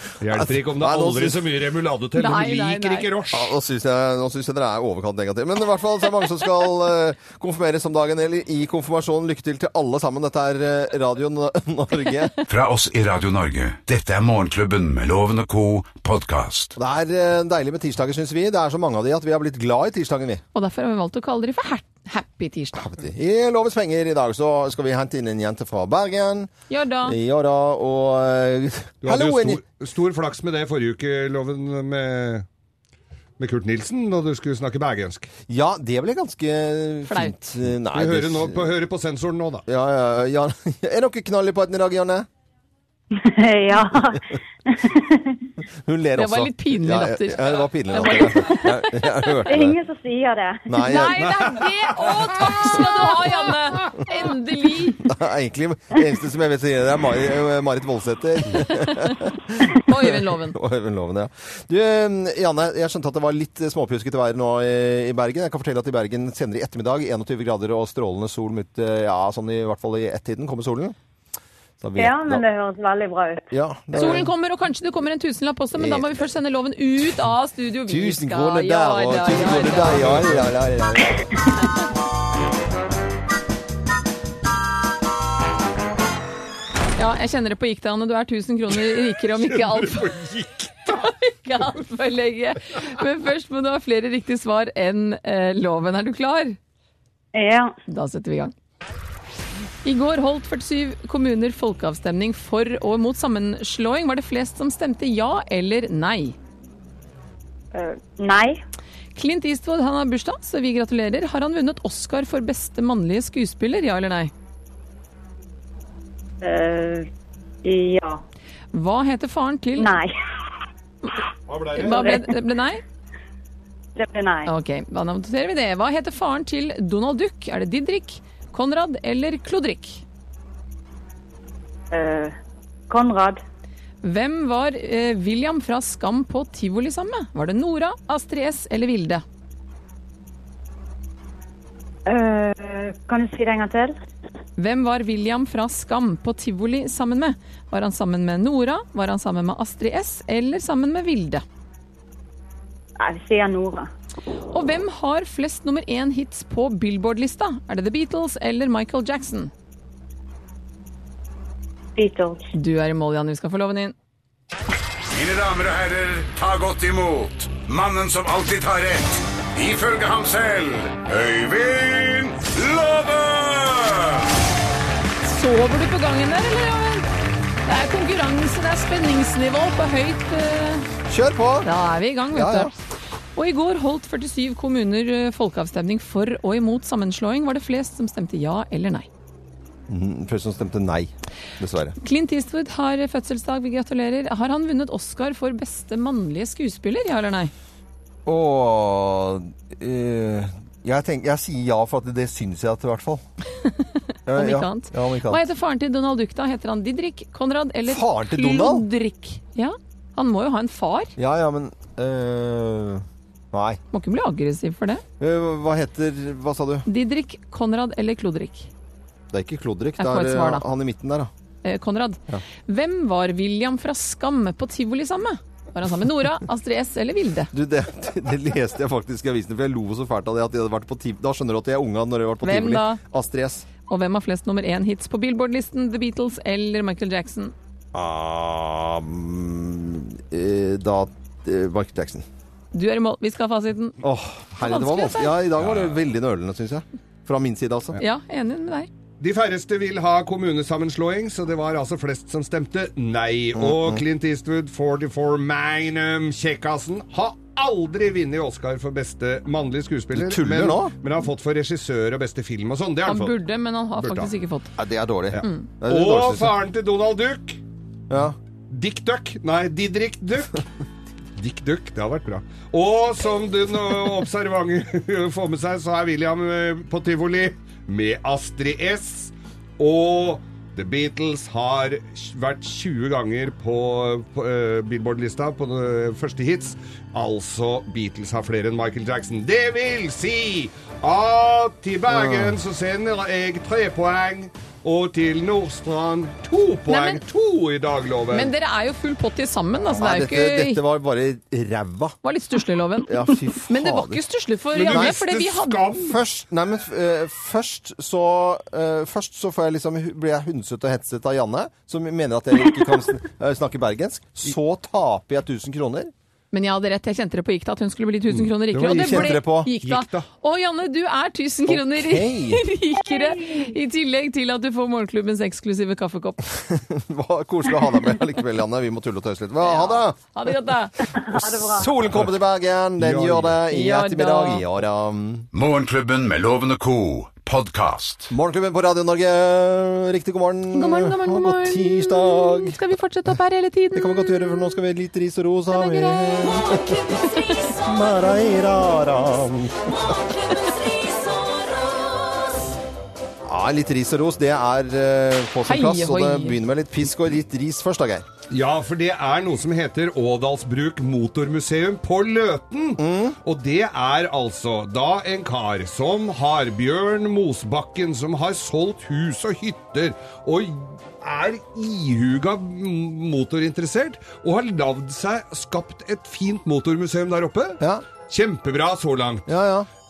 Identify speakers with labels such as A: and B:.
A: Det hjelper ikke om det
B: Nei,
A: er
B: nå
A: aldri
B: synes-
A: så mye remulade til.
C: Nei,
A: Hun
C: nei,
A: liker
C: nei.
A: ikke roche.
B: Ja, nå syns jeg, nå synes jeg dere er i overkant negative. Men i hvert fall så er det mange som skal eh, konfirmeres om dagen, eller i konfirmasjonen. Lykke til til alle sammen. Dette er eh, Radio N- Norge.
D: Fra oss i Radio Norge. Dette er Morgenklubben med Loven og co. podkast.
B: Det er eh, deilig med tirsdager, syns vi. Det er så mange av de at vi har blitt glad i tirsdagen, vi.
C: Og derfor har vi valgt å kalle dere for her- Happy tirsdag.
B: I Lovens penger i dag så skal vi hente inn en jente fra Bergen.
C: Ja da.
B: Ja da, og eh,
A: Du hadde
B: Hallo,
A: jo
B: en
A: stor, stor flaks med det forrige uke, Loven, med, med Kurt Nilsen, når du skulle snakke bergensk.
B: Ja, det ble ganske
C: Flaut.
B: fint. Eh, Nei,
A: Vi hører,
B: det-
A: nå, på, hører på sensoren nå, da.
B: Ja, ja, ja. Er dere knall i podden i dag, Janne?
E: ja.
B: Hun ler
C: Det
B: også.
C: var litt pinlig
B: Ja,
C: latter.
B: Ja, det var pinlig
C: Det var
B: latter. Jeg, jeg, hørte
E: Det er
B: det.
E: ingen som sier det.
B: Nei,
C: Nei,
B: jeg,
C: det er det! Å, takk skal du ha, Janne! Endelig.
B: egentlig det eneste som jeg vet som gjelder, er Mari, eh, Marit Voldsæter
C: Og Øyvind Loven.
B: og Øyvind Loven. Ja. Du, eh, Janne, jeg skjønte at det var litt eh, småpjuskete vær nå i, i Bergen. Jeg kan fortelle at i Bergen senere i ettermiddag 21 grader og strålende sol mot eh, Ja, sånn i hvert fall i ett-tiden kommer solen. Da vet-
E: Ja, men
B: da-
E: det høres veldig bra ut.
B: ja, det-
C: Solen kommer, og kanskje det kommer en tusenlapp også, men da må vi først sende loven ut av studio. Vi
B: Tusen
C: skal-
B: kroner
C: ja,
B: der og
C: ja,
B: tusen
C: ja,
B: kroner
C: ja.
B: der, ja, ja, ja, ja, ja.
C: Ja, jeg kjenner det på gikk det, Anne. Du er 1000 kroner rikere om ikke altfor ikke alt for lenge. Men først må du ha flere riktige svar enn eh, loven. Er du klar?
E: Ja.
C: Da setter vi i gang. I går holdt 47 kommuner folkeavstemning for og mot sammenslåing. Var det flest som stemte ja eller nei?
E: Eh, Nei.
C: Clint Eastwood han har bursdag, så vi gratulerer. Har han vunnet Oscar for beste mannlige skuespiller, ja eller nei?
E: Eh, Ja.
C: Hva heter faren til
E: Nei.
C: Hva ble, det ble nei?
E: Det blir nei.
C: Ok, da noterer vi det. Hva heter faren til Donald Duck? Er det Didrik, Konrad eller Klodrik?
E: Eh, Konrad.
C: Hvem var eh, William fra Skam på tivoli sammen med? Var det Nora, Astrid S eller Vilde?
E: Eh, Kan du si det en gang til?
C: Hvem var William fra Skam på tivoli sammen med? Var han sammen med Nora, var han sammen med Astrid S eller sammen med Vilde?
E: Nei, vi sier Nora.
C: Og hvem har flest nummer én hits på Billboard-lista? Er det The Beatles eller Michael Jackson?
E: Beatles.
C: Du er i mål, Janne. Vi skal få loven inn.
D: Mine damer og herrer, ta godt imot mannen som alltid tar rett. Ifølge ham selv Øyvind Låve!
C: Sover du på gangen der, eller? Joven? Det er konkurranse, det er spenningsnivå på høyt eh,
B: Kjør på!
C: Da er vi i gang, vet
B: Ja, ja.
C: du. Og i går holdt 47 kommuner eh, folkeavstemning for og imot sammenslåing. Var det flest som stemte ja eller nei?
B: Først som stemte nei, dessverre.
C: Clint Eastwood har fødselsdag, vi gratulerer. Har han vunnet Oscar for beste mannlige skuespiller, ja eller nei?
B: Åh eh, jeg, tenker, jeg sier ja, for at det syns jeg at i hvert fall. Ja,
C: Om
B: ja.
C: ikke annet.
B: Ja, om ikke
C: Hva
B: annet.
C: heter faren til Donald Duck, da? Heter han Didrik, Konrad eller
B: Faren til Donald?
C: Klodrik? Ja, han må jo ha en far.
B: Ja, ja, men eh, Nei.
C: Må ikke bli aggressiv for det.
B: Eh, Hva heter Hva sa du?
C: Didrik, Konrad eller Klodrik?
B: Det er ikke Klodrik.
C: Jeg
B: Det
C: får
B: er
C: et svar,
B: eh,
C: da.
B: han i midten der, da.
C: Eh, Konrad. Hvem var William fra Skam på tivoli sammen med? Var han sammen med Nora, Astrid S eller Vilde?
B: Du, det, det leste jeg faktisk i avisene, for jeg lo så fælt av det at de hadde vært på tiv... Da skjønner du at de er unga når de har vært på
C: Hvem
B: tivoli.
C: da?
B: Astrid S.
C: Og hvem har flest nummer én-hits på Billboard-listen? The Beatles eller Michael Jackson?
B: Ah, mm, eh, da eh, Michael Jackson.
C: Du er i mål. Vi skal ha fasiten.
B: Åh, herre, det
C: Vanskelig,
B: var
C: altså.
B: vanskelig. Ja, I dag var det veldig nølende, syns jeg. Fra min side, altså.
C: Ja, enig med deg.
A: De færreste vil ha kommunesammenslåing, så det var altså flest som stemte nei. Og Clint Eastwood, 44 Magnum, kjekkasen, har aldri vunnet Oscar for beste mannlige skuespiller.
B: Du tuller
A: men,
B: nå?
A: men har fått for regissør og beste film og sånn. Det har
C: Han
A: han fått.
C: burde, men han har
A: Burde
C: faktisk
A: han.
C: ikke fått.
B: Ja, det er dårlig.
C: Mm.
B: Det er det
A: Og
B: dårligste, synes jeg.
A: faren til Donald Duck,
B: Ja.
A: Dick Duck. Nei, Didrik Duck. Dick Duck, det hadde vært bra. Og som den øh, observante får med seg, så er William øh, på tivoli med Astrid S. Og The Beatles har sj- vært 20 ganger på, på øh, Billboard-lista på øh, første hits. Altså Beatles har flere enn Michael Jackson. Det vil si at til Bergen så sender jeg tre poeng. Og til Nordstrand to poeng.
C: men-
A: to i dag, Loven.
C: Men dere er jo full pott til sammen, altså. Det
B: Nei,
C: er jo
B: dette, dette
C: ikke
B: var bare ræva.
C: Det var litt stusslig, Loven.
B: Ja, fy fader.
C: Men det var ikke stusslig for
A: Men du
C: Janne,
A: visste
C: fordi vi hadde
A: skam!
B: Først, nei, men, eh, først, så, eh, først så får jeg liksom, blir jeg hundset og hetset av Janne, som mener at jeg ikke kan sn eh, snakke bergensk. Så taper jeg 1000 kroner.
C: Men jeg hadde rett, jeg kjente det på gikk da at hun skulle bli 1000 kroner rikere.
B: var
C: Og Mm. det
B: jeg kjente
C: ble
B: det på.
C: gikk da.
A: Gikk da.
C: Og Janne, du er 1000 kroner
B: Ok.
C: rikere, i tillegg til at du får morgenklubbens eksklusive kaffekopp.
B: Hva Koselig å ha deg med allikevel, Janne. Vi må tulle og tøyse litt. Hva, ha det!
C: Ha det godt, da.
B: Solen kommer til Bergen. Den
A: Ja,
B: gjør det i
C: Ja da.
B: ettermiddag. Ja da.
D: Morgenklubben med Loven og co. podkast.
B: Morgenklubben på Radio Norge. Riktig god morgen.
C: God morgen, god morgen, god
B: Og
C: morgen.
B: tirsdag.
C: Skal vi fortsette opp her hele tiden?
B: Det kan vi godt gjøre, for nå skal vi litt ris og ros.
C: Det er greit.
F: Morgenklubbens ris og
B: Marairaram.
F: Morgenklubbens ris og ros.
B: Ja, litt ris og ros, det er eh, på sin
C: Hei,
B: plass. Og det
C: hoi.
B: begynner med litt pisk og litt ris først, da, Geir.
A: Ja, for det er noe som heter Ådalsbruk Motormuseum på Løten.
C: Mm.
A: Og det er altså da en kar som har Bjørn Mosbakken, som har solgt hus og hytter, og er ihuga motorinteressert, og har lagd seg, skapt et fint motormuseum der oppe.
B: Ja.
A: Kjempebra så langt.
B: Ja, ja.